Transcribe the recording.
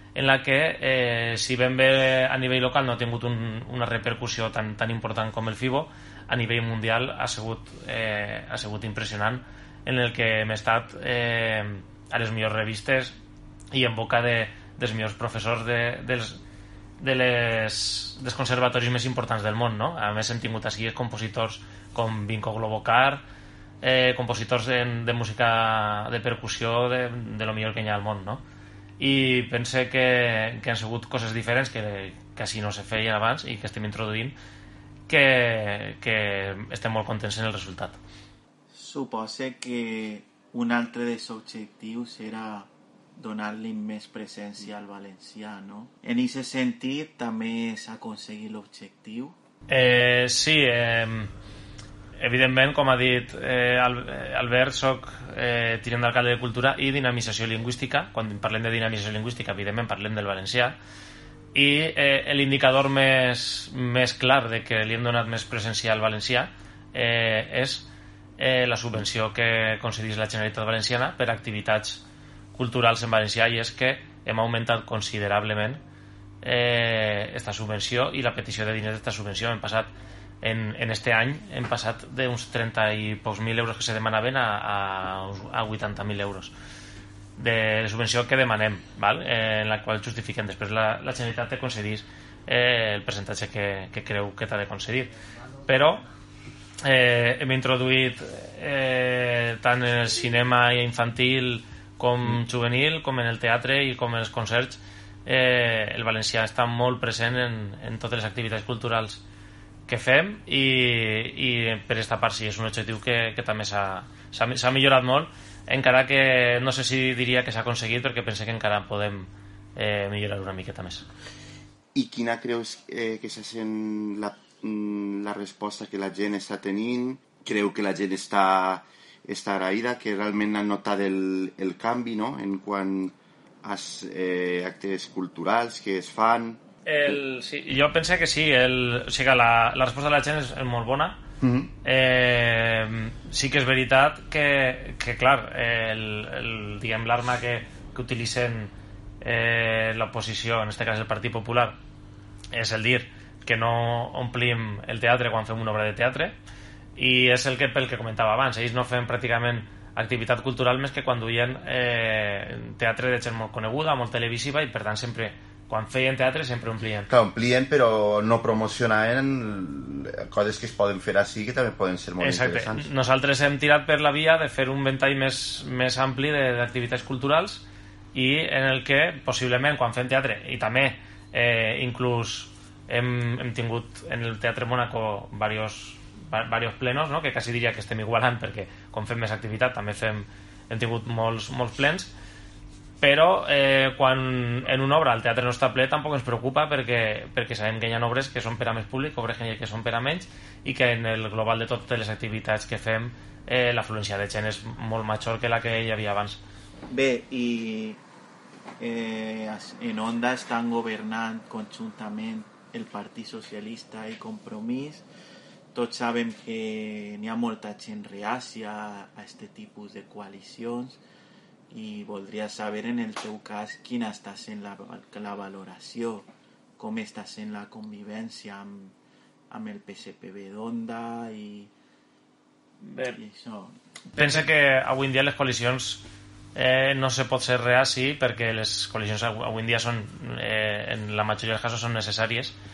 en la que eh, si ben bé a nivell local no ha tingut un, una repercussió tan, tan important com el FIBO a nivell mundial ha sigut, eh, ha sigut impressionant en el que hem estat eh, a les millors revistes i en boca de, dels millors professors de, dels, de les, dels conservatoris més importants del món no? a més hem tingut així compositors com Vinco Globocar eh, compositors de, de música de percussió de, de lo millor que hi ha al món no? I pense que, que han sigut coses diferents que quasi no se feien abans i que estem introduint que, que estem molt contents en el resultat Supose que un altre dels objectius era donar-li més presència al valencià, no? En aquest sentit, també s'ha aconseguit l'objectiu? Eh, sí, eh, evidentment, com ha dit eh, eh, Albert, soc eh, tinent d'alcalde de Cultura i Dinamització Lingüística. Quan parlem de dinamització lingüística, evidentment parlem del valencià. I eh, l'indicador més, més clar de que li hem donat més presència al valencià eh, és eh, la subvenció que concedís la Generalitat Valenciana per activitats culturals en valencià i és que hem augmentat considerablement eh, esta subvenció i la petició de diners d'esta subvenció hem passat en, en este any hem passat d'uns 30 i pocs mil euros que se demanaven a, a, a 80.000 euros de subvenció que demanem val? Eh, en la qual justifiquem després la, la Generalitat te concedís eh, el percentatge que, que creu que t'ha de concedir. Però eh, hem introduït eh, tant en el cinema infantil com juvenil, com en el teatre i com en els concerts. Eh, el valencià està molt present en, en totes les activitats culturals que fem i, i per esta part sí, és un objectiu que, que també s'ha s'ha- s'ha millorat molt encara que no sé si diria que s'ha aconseguit perquè pense que encara podem eh, millorar una miqueta més I quina creus eh, que està sent la, mm, la resposta que la gent està tenint? Creu que la gent està, està agraïda, que realment han notat el, el canvi no? en quant als eh, actes culturals que es fan? El, sí, jo pense que sí el, o sigui, la, la resposta de la gent és, és molt bona Mhm. eh, sí que és veritat que, que clar, el, el, diguem l'arma que, que utilitzen eh, l'oposició, en este cas el Partit Popular, és el dir que no omplim el teatre quan fem una obra de teatre i és el que pel que comentava abans, ells no fem pràcticament activitat cultural més que quan duien eh, teatre de gent molt coneguda, molt televisiva i per tant sempre, quan feien teatre sempre omplien Que omplien però no promocionaven coses que es poden fer així que també poden ser molt Exacte. interessants. Nosaltres hem tirat per la via de fer un ventall més, més ampli de- d'activitats culturals i en el que possiblement quan fem teatre i també eh, inclús hem, hem tingut en el Teatre Mónaco varios, va- varios plenos no? que quasi diria que estem igualant perquè com fem més activitat també fem, hem tingut molts, molts plens però eh, quan en una obra el teatre no està ple tampoc ens preocupa perquè, perquè sabem que hi ha obres que són per a més públic, obres que són per a menys i que en el global de totes les activitats que fem eh, l'afluència de gent és molt major que la que hi havia abans Bé, i eh, en Onda estan governant conjuntament el Partit Socialista i Compromís. Tots sabem que n'hi ha molta gent reàcia a aquest tipus de coalicions i voldria saber en el teu cas quina està sent la, la valoració, com està sent la convivència amb, amb el PSPB d'Onda i, Bé, I això... Pensa que avui en dia les coalicions eh, no se pot ser res així perquè les coalicions av- avui en dia són, eh, en la majoria dels casos són necessàries